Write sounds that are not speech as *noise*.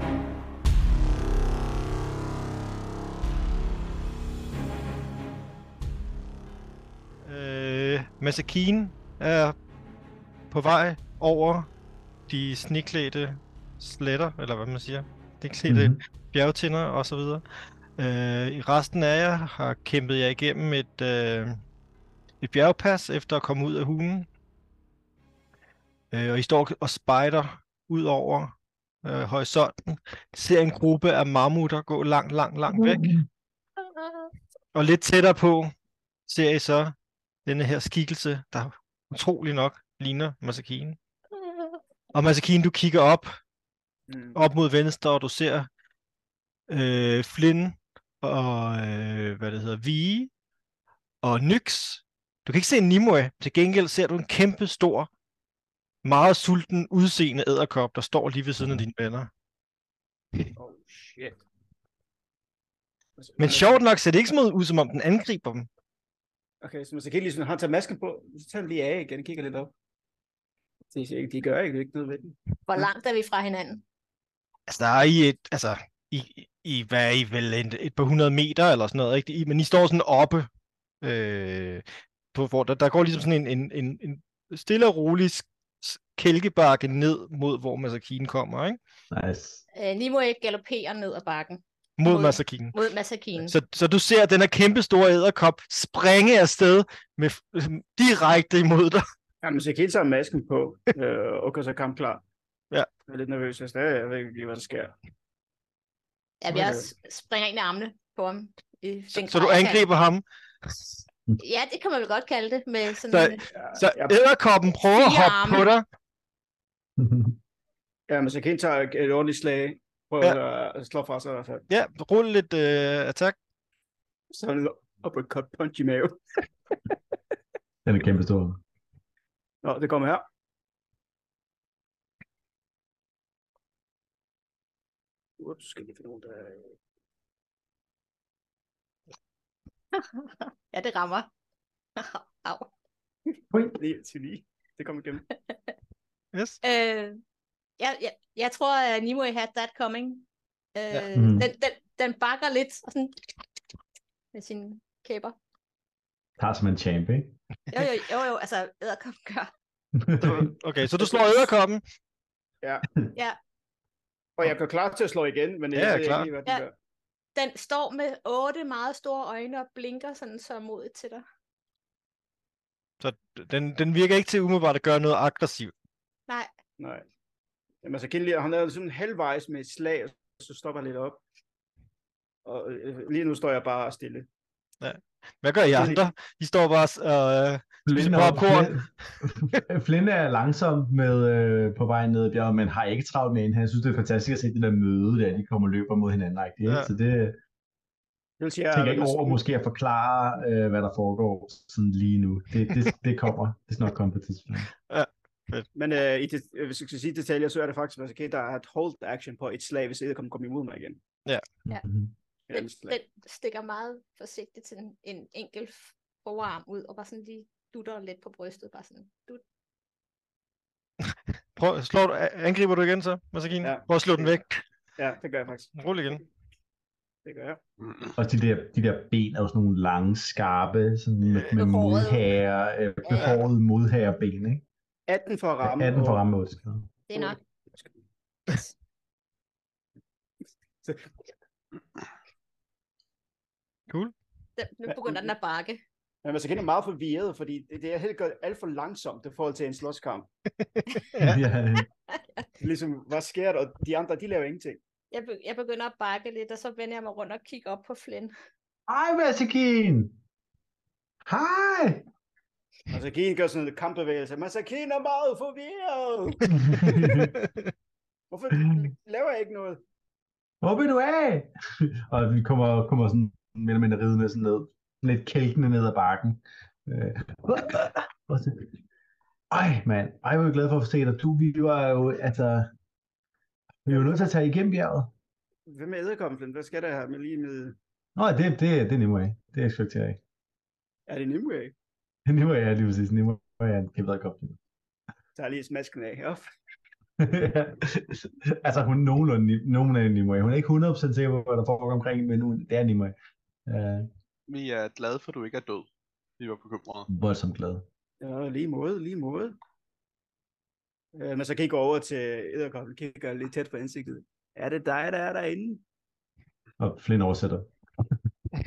Øh, Masakine er på vej over de sneklædte sletter, eller hvad man siger, de klædte mm-hmm. bjergtinder og så videre. Øh, i resten af jer har kæmpet jer igennem et, øh, et bjergpas efter at komme ud af hulen. Øh, og I står og spejder ud over øh, horisonten. Ser en gruppe af mammutter gå langt, langt, langt væk. Og lidt tættere på ser I så denne her skikkelse, der utrolig nok ligner Masakine. Og Masakine, du kigger op, Mm. op mod venstre, og du ser øh, Flynn og, øh, hvad det hedder, Vige og Nyx. Du kan ikke se Nimue. Til gengæld ser du en kæmpe stor, meget sulten, udseende æderkop, der står lige ved siden af dine venner. Oh shit. Men sjovt nok ser det ikke sådan ud, som om den angriber dem. Okay, så man skal lige sådan, han tager masken på, så tager han lige af igen, kigger lidt op. Det er ikke, de gør ikke, det er ikke nødvendigt. Hvor langt er vi fra hinanden? Altså, der er I et, altså, I, I hvad er I vel, et, et par hundrede meter eller sådan noget, ikke? I, men I står sådan oppe, øh, på, hvor der, der går ligesom sådan en, en, en, en stille og rolig sk- sk- kælkebakke ned mod, hvor Masakine kommer, ikke? Nice. *laughs* Øh, Nimue galopperer ned ad bakken Mod, mod Mod- Masakine. mod Masakine. Så, så du ser den her kæmpe store æderkop springe afsted med, øh, direkte imod dig. Jamen, så kan tager masken *laughs* på, øh, og går så kamp klar. Ja. Jeg er lidt nervøs, jeg, er stadig, jeg ved ikke lige, hvad der sker. Ja, jeg Okay. s- springer ind i armene på ham. I Så, den så du grad, jeg kan. angriber ham. Ja, det kan man vel godt kalde det. Med sådan Så- en, Ja, Så jeg, æderkoppen prøver at Fire hoppe arme. på dig. jamen, så kan tager et- et ordentligt slag, prøver ja. at øh, slå fra sig i hvert fald. Ja, rulle lidt øh, attack. Så er det op og cut punch i maven. Den er kæmpe stor. Nå, det kommer her. Ups, skal jeg lige finde nogen, der... ja, det rammer. Au. Lige til lige. Det kommer igennem. Yes. Øh, jeg, jeg, jeg tror, at Nimue had that coming. Øh, ja. Mm. den, den, den bakker lidt og sådan, med sine kæber. Tager som en champ, ikke? Jo, jo, jo, jo altså æderkop gør. Så- Okay, så du slår æderkoppen. Og jeg går klar til at slå igen, men jeg Ja, ved ikke klar. lige, hvad den Ja. gør. Den står med otte meget store øjne og blinker sådan så modigt til dig. Så den, den virker ikke til umiddelbart at gøre noget aggressivt. Nej, Nej. Jamen, så Kinley, han er sådan halvvejs med et slag, og så stopper han lidt op. Og øh, lige nu står jeg bare stille. Hvad gør I andre? I står bare... s- Øh, Spise popcorn. *laughs* Flynn- Flynn er langsom med, øh, på vej ned ad bjerget, men har ikke travlt med en. Han synes, det er fantastisk at se det der møde, der de kommer og løber mod hinanden. Ikke? Ja. Ja. Så det Det vil sige, jeg tænker jeg ikke vil- over måske at forklare, øh, hvad der foregår sådan lige nu. Det, det, det kommer. Det skal nok komme på et tidspunkt. Men øh, i det, øh, hvis jeg skal sige detaljer, så er det faktisk, at der er et hold action på et slag, hvis Edderkommen kommer imod mig igen. Ja. Mhm. Ja, den, et slag. den stikker meget forsigtigt til en, en enkelt forarm ud, og bare sådan lige dutter lidt på brystet. Bare sådan, dut. prøv, slår du, a- angriber du igen så, Masakine? Ja. Prøv at slå den væk. ja, det gør jeg faktisk. Rul igen. Det gør jeg. Og de der, de der ben er jo sådan nogle lange, skarpe, sådan med, Øh, med Behårede. modhager, øh, behårede modhagerben, ikke? 18 for at ramme. 18 for og- ramme 8 skader. Det er *laughs* nok. Den, nu Hva- begynder den at bakke. Men man skal altså, er meget forvirret, fordi det, det er helt godt alt for langsomt i forhold til en slåskamp. Ja. *laughs* Ja. Det er Ligesom, hvad sker der? Og de andre, de laver ingenting. Jeg, be, jeg begynder at bakke lidt, og så vender jeg mig rundt og kigger op på Flynn. Hej, Vasekin! Hej! Og så Kien Altså, gør sådan en kampbevægelse. Men så Kien er meget forvirret. Hvorfor laver jeg ikke noget? Hvor vil du af? og vi kommer, kommer sådan mere eller mindre ridende sådan ned, sådan lidt kælkende ned ad bakken. Øh, og så, Ej, mand. Ej, hvor er jeg glad for at få set dig. Du, vi var jo, altså... Vi var nødt til at tage igennem bjerget. Hvad med æderkomplen? Hvad skal der her med lige med... Nå, det, det, det er Nimue. Det respekterer jeg ikke. Er det Nimue? Nimue er lige præcis. Nimue er en kæmpe edderkop. Så er lige smasken af. Op. *laughs* altså hun er nogenlunde, ni- nogenlunde Nimue. Hun er ikke 100% sikker på, hvad der foregår omkring, men hun, det er Nimue. Uh, Vi er glade for, at du ikke er død. Vi var bekymrede. voldsomt glad. Ja, lige måde, lige måde. Øh, men så kigger over til æderkomplen, kigger lidt tæt på ansigtet. Er det dig, der er derinde? Og Flynn oversætter. *laughs*